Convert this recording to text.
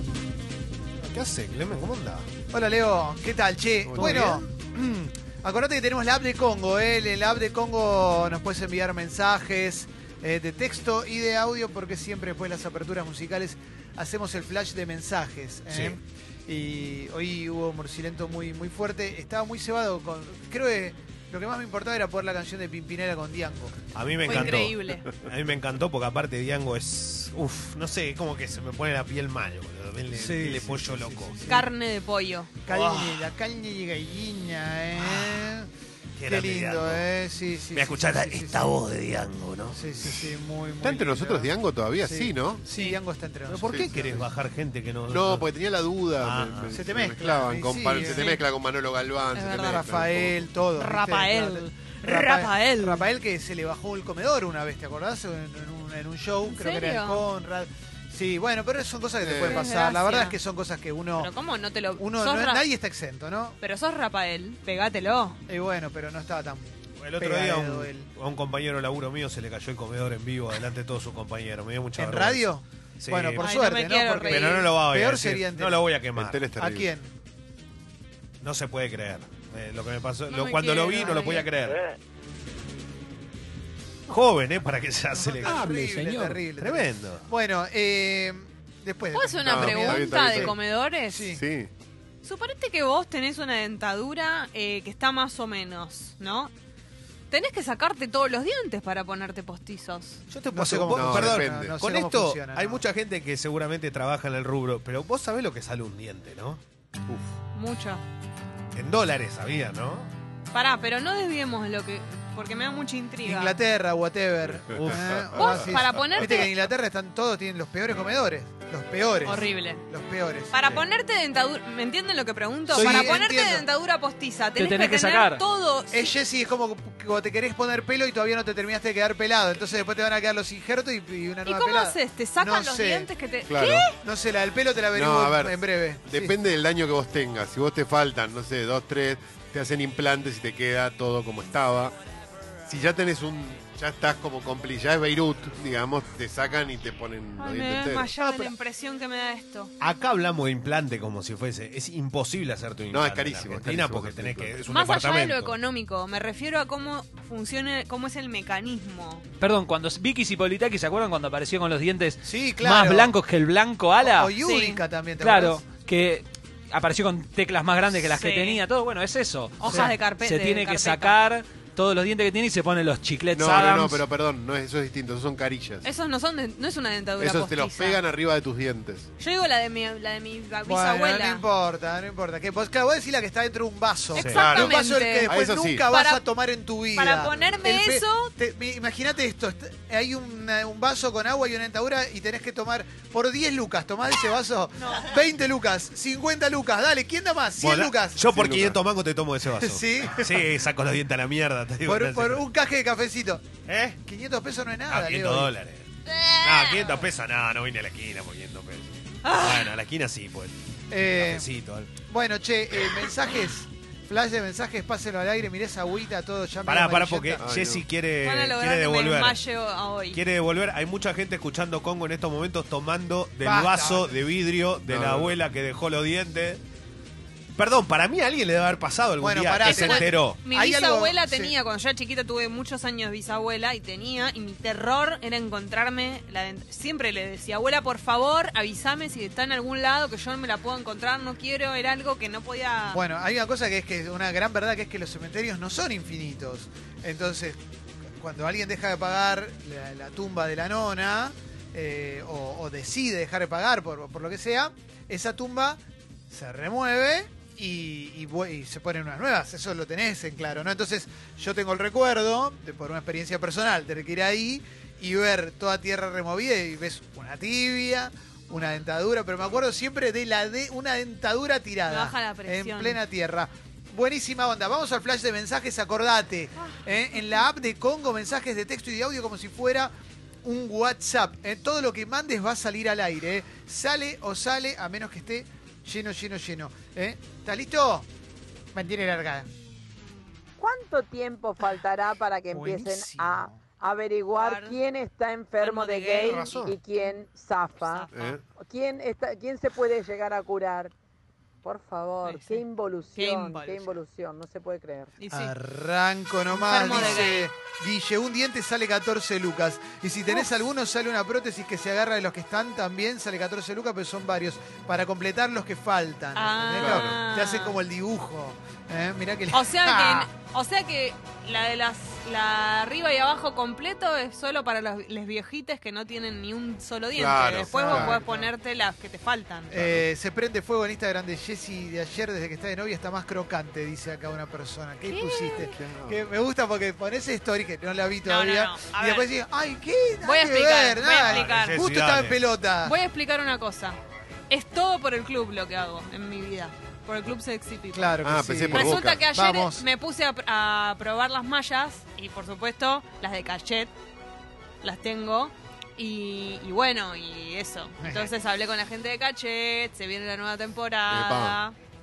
¿Qué hace, Clemen? ¿Cómo anda? Hola, Leo. ¿Qué tal, che? ¿Todo Bueno, acordate que tenemos la app de Congo, ¿eh? En la app de Congo nos puedes enviar mensajes eh, de texto y de audio porque siempre después de las aperturas musicales hacemos el flash de mensajes. ¿eh? Y hoy hubo un morcilento muy, muy fuerte. Estaba muy cebado con... Creo que lo que más me importaba era poner la canción de Pimpinela con Diango. A mí me Fue encantó. increíble. A mí me encantó porque aparte Diango es... Uf, no sé, como que se me pone la piel mal, boludo. Ven, le- Sí, le sí, pollo sí, loco. sí, sí. Carne de pollo. Calne, la caña y gallina, ¿eh? Qué, grande lindo, Diango. ¿eh? Sí, sí. Voy a sí, escuchar sí, sí, esta sí. voz de Diango, ¿no? Sí, sí, sí, muy, muy Está lindo. entre nosotros Diango todavía, sí, ¿no? Sí, Diango está entre ¿Pero nosotros. por qué Sí, sí, querés sí. bajar gente que no... No, pues, porque tenía la duda. Ah. me- me- Se te me mezcla, mezclaban sí, con sí, Pan- se eh. te mezcla con Manolo Galván. Es se verdad. te mezcla un Rafael, todo. ¿viste? Rafael. Rafael. Rafael. Rafael que se le bajó el comedor una vez, ¿te acordás? En, en un, en un show, ¿En creo que era el serio? Conrad. Sí, bueno, pero son cosas que te Sí. pueden pasar. La Desgracia. verdad es que son cosas que uno... Pero ¿cómo no te lo... uno sos no- Ra- nadie está exento, ¿no? Pero sos Rafael, pegátelo. Y bueno, pero no estaba tan... El otro día a Pegado un, él. a un compañero de laburo mío se le cayó el comedor en vivo delante de todos sus compañeros. Me dio mucha ¿En vergüenza. radio? Sí, Bueno, por Ay, no suerte, me ¿no? quiero Porque- reír. Pero no lo voy a Peor decir, sería en No tele. lo voy a poco. El quemar. tele es ¿A terrible. quién? No se puede creer. eh, lo que me pasó. No lo- me cuando lo vi quiero, no lo no podía me creer. Joven, ¿eh? Para que sea selección. terrible, señor. terrible. Tremendo. Bueno, eh, después... de- ¿Puedo hacer No, una está bien, pregunta está bien, está de bien. comedores? Sí. Sí. Suponete que vos tenés una dentadura eh, que está más o menos, ¿no? Tenés que sacarte todos los dientes para ponerte postizos. Yo te No sé puedo- cómo... No, perdón, depende. no sé con cómo esto funciona, hay no. mucha gente que seguramente trabaja en el rubro, pero vos sabés lo que sale un diente, ¿no? Uf. Mucho. En dólares sabía, ¿no? Pará, pero no desviemos lo que... Porque me da mucha intriga. Inglaterra, whatever. Uf. ¿Eh? O Vos, así- Viste que para en ponerte... Inglaterra están todos, tienen los peores comedores. Los peores. Horrible. Los peores. Para ponerte dentadura... ¿Me entienden lo que pregunto? Sí, para ponerte entiendo. dentadura postiza tenés, tenés que, que tener sacar. todo... Es Jessy, es como que cuando te querés poner pelo y todavía no te terminaste de quedar pelado. Entonces después te van a quedar los injertos y, y una ¿Y nueva cómo pelada. haces? ¿Te sacan No los sé. dientes que te...? Claro. No sé, la del pelo te la averiguo No, a ver. en breve. Sí. Depende del daño que vos tengas. Si vos te faltan, no sé, dos, tres, te hacen implantes y te queda todo como estaba. Si ya tenés un. Ya estás como compli, ya es Beirut, digamos, te sacan y te ponen los Ay, dientes me he enteros. desmayado de la impresión que me da esto. Acá hablamos de implante como si fuese. Es imposible hacerte un No, implante. es carísimo, En es Argentina carísimo porque hacerte tenés que. implante. Es un Más allá de departamento. lo económico, me refiero a cómo funciona, cómo es el mecanismo. Perdón, cuando Vicky Sipolitaki, ¿se acuerdan cuando apareció con los dientes Sí, claro. más blancos que el blanco ala? O, o Yurika también, ¿te claro, acordás? que apareció con teclas más grandes que las que Sí. tenía, todo. Bueno, es eso. Hojas de carpe- Se de tiene que carpeta. sacar todos los dientes que tiene y se pone los chiclets No, no, Adams. no, pero perdón, no, es- eso es distinto, eso son carillas. Esos no son de- no es una dentadura Esos te los postiza. pegan arriba de tus dientes. Yo digo la de mi, la de mi ba- Bueno, no bisabuela. importa, no importa. Que vos, claro, vos decís la que está dentro de un vaso. Exactamente. Un vaso el que después Ah, eso sí. nunca vas Para- a tomar en tu vida. para ponerme El pe- eso- te- mi- Imagínate esto: est- hay una- un vaso con agua y una dentadura y tenés que tomar por 10 lucas. Tomás ese vaso, 20 lucas, 50 lucas. Dale, ¿quién da más? 100 Bueno, lucas. Yo por Cien 500 mangos te tomo ese vaso. ¿Sí? Sí, saco los dientes a la mierda. Te digo, Por, gracias. por un caje de cafecito. ¿Eh? 500 pesos no es nada, A 500 Leo. dólares. Eh, No, 500 pesos, no, no vine a la esquina por 500 pesos. Ah. Bueno, a la esquina sí, pues. Eh, Cafecito, algo. bueno, che, eh, mensajes. Flash de mensajes, pásenlo al aire, mirá esa agüita, todo ya medio Pará, pará, porque amarillenta. Ay, Jessy no. quiere, Van a lograr quiere que me devolver. desmaye a hoy. Quiere devolver. Hay mucha gente escuchando Congo en estos momentos tomando del Basta. vaso de vidrio de No, la no. abuela que dejó los dientes. Perdón, para mí a alguien le debe haber pasado algún Bueno, día pará, que se te- enteró. Mi Hay algo- bisabuela sí. tenía, cuando yo era chiquita tuve muchos años bisabuela y tenía, y mi terror era encontrarme, la dent- siempre le decía, abuela, por favor, avísame si está en algún lado que yo me la puedo encontrar, no quiero, era algo que no podía... Bueno, hay una cosa que es que una gran verdad que es que los cementerios no son infinitos. Entonces, cuando alguien deja de pagar la, la tumba de la nona eh, o, o decide dejar de pagar por, por lo que sea, esa tumba se remueve y, y vu- y se ponen unas nuevas. Eso lo tenés en claro, ¿no? Entonces, yo tengo el recuerdo, de, por una experiencia personal, tener que ir ahí y ver toda tierra removida y ves una tibia. Una dentadura, pero me acuerdo siempre de la de una dentadura tirada. baja la presión. En plena tierra. Buenísima onda. Vamos al flash de mensajes, acordate. Ah. ¿eh? En la app de Congo, mensajes de texto y de audio como si fuera un WhatsApp. ¿eh? Todo lo que mandes va a salir al aire. ¿eh? Sale o sale, a menos que esté lleno, lleno, lleno. ¿eh? ¿Está listo? Mantiene largada. ¿Cuánto tiempo faltará para que empiecen Buenísimo. a averiguar Claro. quién está enfermo Enfermo de de gay. gay Tiene razón. y quién Zafa. zafa. Ah, ¿Eh? ¿Quién, está, ¿Quién se puede llegar a curar? Por favor, Ahí sí. qué Qué involución, involución. qué involución, no se puede creer. Y sí. Arranco nomás, Enfermo de dice Guille. Un diente sale 14 lucas. Y si tenés alguno, sale una prótesis que se agarra de los que están también, sale 14 lucas, pero son varios. Para completar los que faltan. Ah. ¿entendés? Claro, Te hacen como el dibujo. ¿eh? Mirá que le- O sea Ah. que, o sea que la de las la arriba y abajo completo es solo para los, les viejites que no tienen ni un solo diente. Claro, Después vos claro, podés claro. ponerte las que te faltan. Eh, se prende fuego en Instagram de Jessy de ayer, desde que está de novia está más crocante, dice acá una persona. ¿Qué, pusiste? Que me gusta porque pones story que no la vi No, no, todavía. no. A Y después ver. decís, ay, ¿qué? Nada Voy a que explicar, ver, voy a nada. explicar. Justo estaba en Necesidades. pelota. Voy a explicar una cosa. Es todo por el club lo que hago en mi vida. Por el club Sexy People. Claro que Ah, sí. pensé por Resulta Boca. que ayer Vamos. me puse a, pr- a probar las mallas y por supuesto las de cachet las tengo y, y bueno y eso. Entonces hablé con la gente de cachet, se viene la nueva temporada